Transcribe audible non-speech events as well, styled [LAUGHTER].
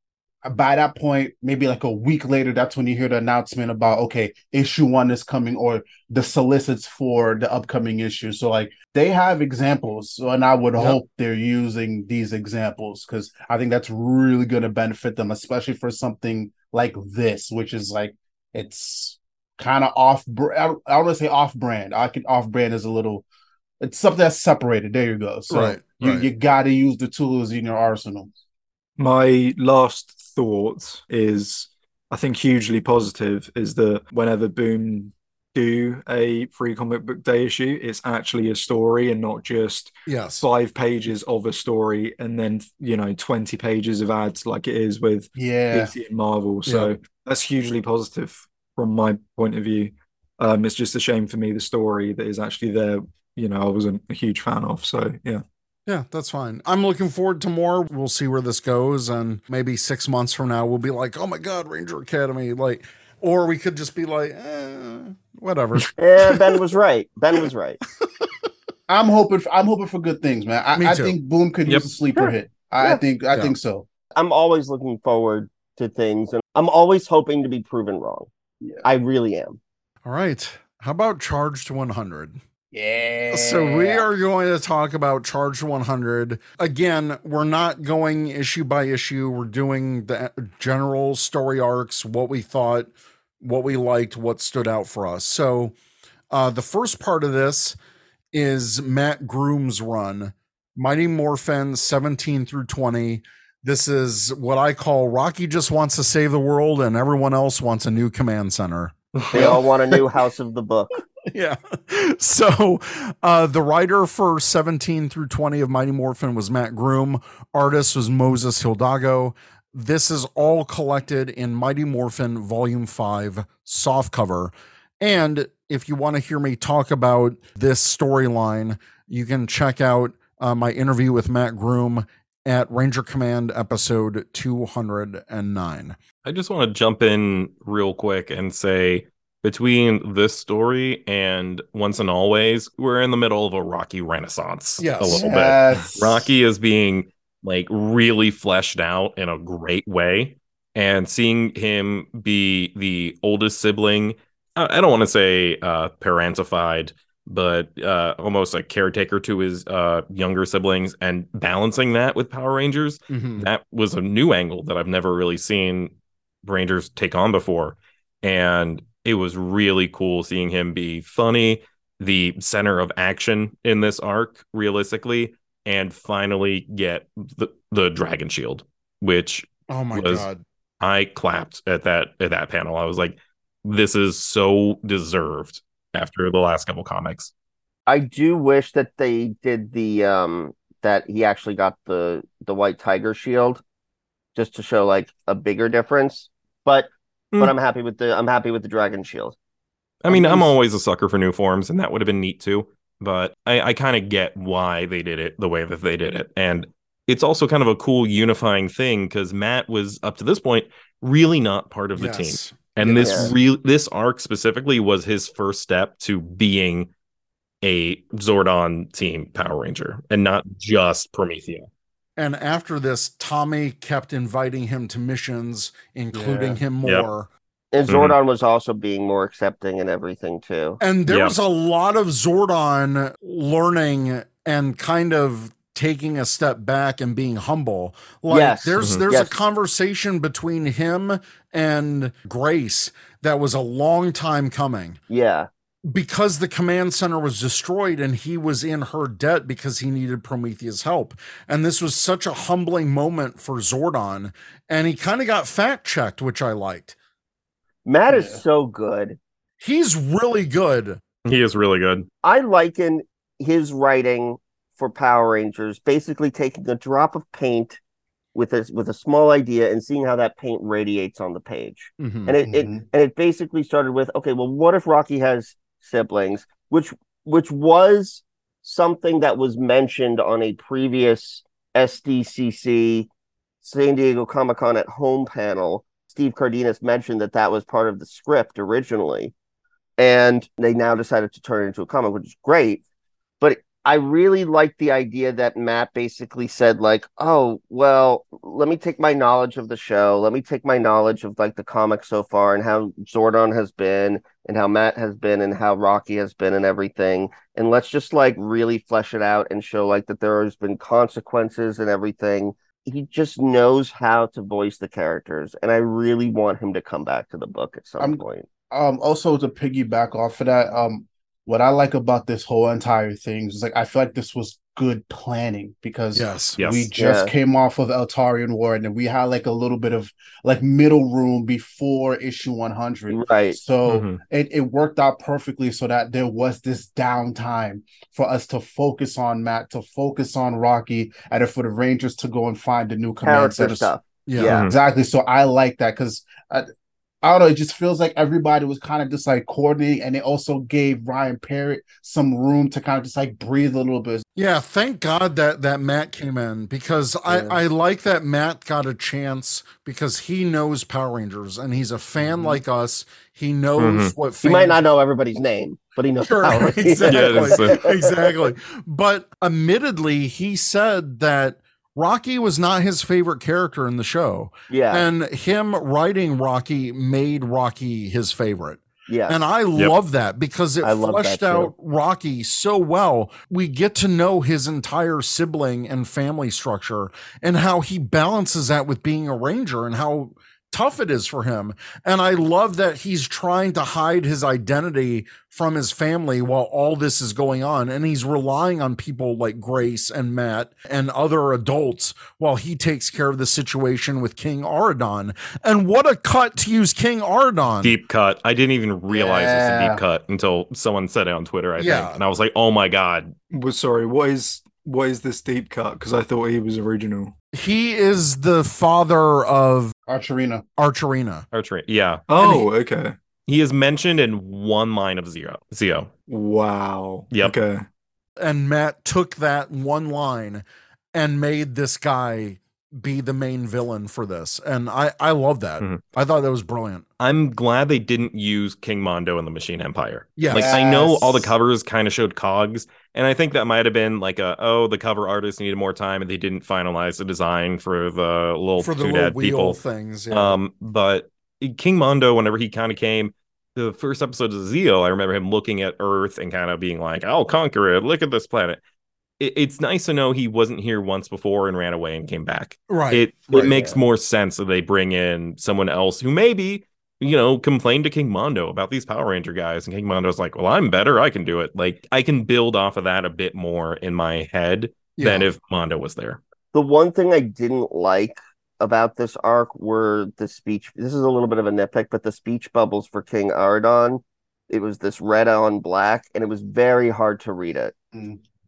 uh, by that point, maybe like a week later, that's when you hear the announcement about okay, issue one is coming or the solicits for the upcoming issue. So like they have examples. So and I would Yep. hope they're using these examples because I think that's really gonna benefit them, especially for something like this, which is like it's kind of off br- I don't, I don't want to say off brand. I can off brand is a little it's something that's separated. There you go. So Right, you, right. you gotta use the tools in your arsenal. My last thought is, I think hugely positive is that whenever Boom do a free comic book day issue, it's actually a story and not just Yes. five pages of a story and then you know 20 pages of ads like it is with Yeah. DC and Marvel. So Yeah. that's hugely positive from my point of view. Um, it's just a shame for me the story that is actually there. You know, I wasn't a huge fan of. So yeah, Yeah, that's fine. I'm looking forward to more. We'll see where this goes. And maybe six months from now, we'll be like, oh my God, Ranger Academy. Like, or we could just be like, eh, whatever. Yeah, [LAUGHS] Ben was right. Ben was right. [LAUGHS] I'm hoping for, I'm hoping for good things, man. I, Me I think Boom could Yep. use a sleeper Yeah. hit. I Yeah. think I Yeah. think so. I'm always looking forward to things and I'm always hoping to be proven wrong. Yeah. I really am. All right. How about Charge to 100? Yeah. So we are going to talk about Charge to 100. Again, we're not going issue by issue. We're doing the general story arcs, what we thought, what we liked, what stood out for us. So uh, the first part of this is Mat Groom's run, Mighty Morphin 17 through 20. This is what I call Rocky just wants to save the world and everyone else wants a new command center. They all want a new house of the book. [LAUGHS] yeah. So uh the writer for 17 through 20 of Mighty Morphin was Mat Groom. Artist was Moses Hidalgo. This is all collected in Mighty Morphin Volume 5 softcover. And if you want to hear me talk about this storyline, you can check out uh, my interview with Mat Groom at Ranger Command episode 209. I just want to jump in real quick and say between this story and Once and Always, we're in the middle of a Rocky renaissance Yes. a little Yes. bit. Rocky is being like really fleshed out in a great way. And seeing him be the oldest sibling, I I don't want to say uh, parentified, but uh, almost a caretaker to his uh, younger siblings and balancing that with Power Rangers Mhm. that was a new angle that I've never really seen Rangers take on before. And it was really cool seeing him be funny, the center of action in this arc, realistically, and finally get the, the Dragon Shield, which Oh my was- God. I clapped at that at that panel. I was like, this is so deserved after the last couple comics. I do wish that they did the um that he actually got the the white tiger shield just to show like a bigger difference. But Hmm. but I'm happy with the I'm happy with the dragon shield. I mean, I'm always a sucker for new forms, and that would have been neat too. But I, I kind of get why they did it the way that they did it. And it's also kind of a cool unifying thing because Matt was up to this point really not part of the team. Yes. And this Yeah. real this arc specifically was his first step to being a Zordon team Power Ranger and not just Promethea. And after this, Tommy kept inviting him to missions, including Yeah. him Yep. more. And Mhm. Zordon was also being more accepting and everything too. And there Yeah. was a lot of Zordon learning and kind of taking a step back and being humble. Like Yes. there's Mhm. there's Yes. a conversation between him and Grace that was a long time coming. Yeah. because the command center was destroyed and he was in her debt because he needed Prometheus' help. And this was such a humbling moment for Zordon. And he kind of got fact checked, which I liked. Matt is Yeah. so good. He's really good. He is really good. I liken his writing for Power Rangers basically taking a drop of paint with a with a small idea and seeing how that paint radiates on the page. Mhm. And it, it Mhm. and it basically started with okay, well, what if Rocky has siblings, which which was something that was mentioned on a previous SDCC San Diego Comic Con at home panel. Steve Cardenas mentioned that that was part of the script originally, and they now decided to turn it into a comic, which is great. I really like the idea that Matt basically said, like, oh, well, let me take my knowledge of the show, let me take my knowledge of like the comics so far and how Zordon has been and how Matt has been and how Rocky has been and everything. And let's just like really flesh it out and show like that there has been consequences and everything. He just knows how to voice the characters. And I really want him to come back to the book at some I'm- point. um also to piggyback off of that um what i like about this whole entire thing is like i feel like this was good planning because Yes. Yes. we just Yeah. came off of Eltarian War and then we had like a little bit of like middle room before issue 100 Right. so Mhm. it, it worked out perfectly so that there was this downtime for us to focus on Matt, to focus on Rocky, and then for the Rangers to go and find a new command Character center. stuff. Yeah. Yeah. Mhm. Exactly. So I like that because I, I don't know. It just feels like everybody was kind of just like coordinating, and it also gave Ryan Parrott some room to kind of just like breathe a little bit. Yeah, thank God that that Matt came in because Yeah. I I like that Matt got a chance because he knows Power Rangers and he's a fan Mhm. like us. He knows what He might not know everybody's name, but he knows Sure, [LAUGHS] Power Rangers. exactly, Yeah, [LAUGHS] exactly. But admittedly, he said that Rocky was not his favorite character in the show, yeah, and him writing Rocky made Rocky his favorite. yeah. And I love that because it I fleshed out Rocky so well. We get to know his entire sibling and family structure and how he balances that with being a ranger and how tough it is for him. And I love that he's trying to hide his identity from his family while all this is going on. And he's relying on people like Grace and Matt and other adults while he takes care of the situation with King Aradon. And what a cut to use King Aradon. Deep cut. I didn't even realize it's a deep cut until someone said it on Twitter, I Yeah. think. And I was like, oh my God. Was sorry, what is what is this deep cut? Because I thought he was original. He is the father of Archerina. Archerina. Archery. Yeah. Oh, okay. He is mentioned in one line of Zero. Zeo. Wow. Yep. Okay. And Matt took that one line and made this guy be the main villain for this. And I, I love that. Mhm. I thought that was brilliant. I'm glad they didn't use King Mondo in the Machine Empire. Yeah. Like I know all the covers kind of showed cogs, and I think that might have been like a oh the cover artist needed more time and they didn't finalize the design for the little for the two little wheel people. things. Yeah. Um, but King Mondo, whenever he kind of came, the first episode of Zeo, I remember him looking at Earth and kind of being like, "I'll conquer it. Look at this planet." It, it's nice to know he wasn't here once before and ran away and came back. right. It right, it makes yeah. more sense that they bring in someone else who maybe you know complained to King Mondo about these Power Ranger guys, and King Mondo's like, "Well, I'm better. I can do it." Like I can build off of that a bit more in my head yeah. than if Mondo was there. The one thing I didn't like about this arc were the speech. This is a little bit of a nitpick, but the speech bubbles for King Ardon. It was this red on black, and it was very hard to read it. Mm.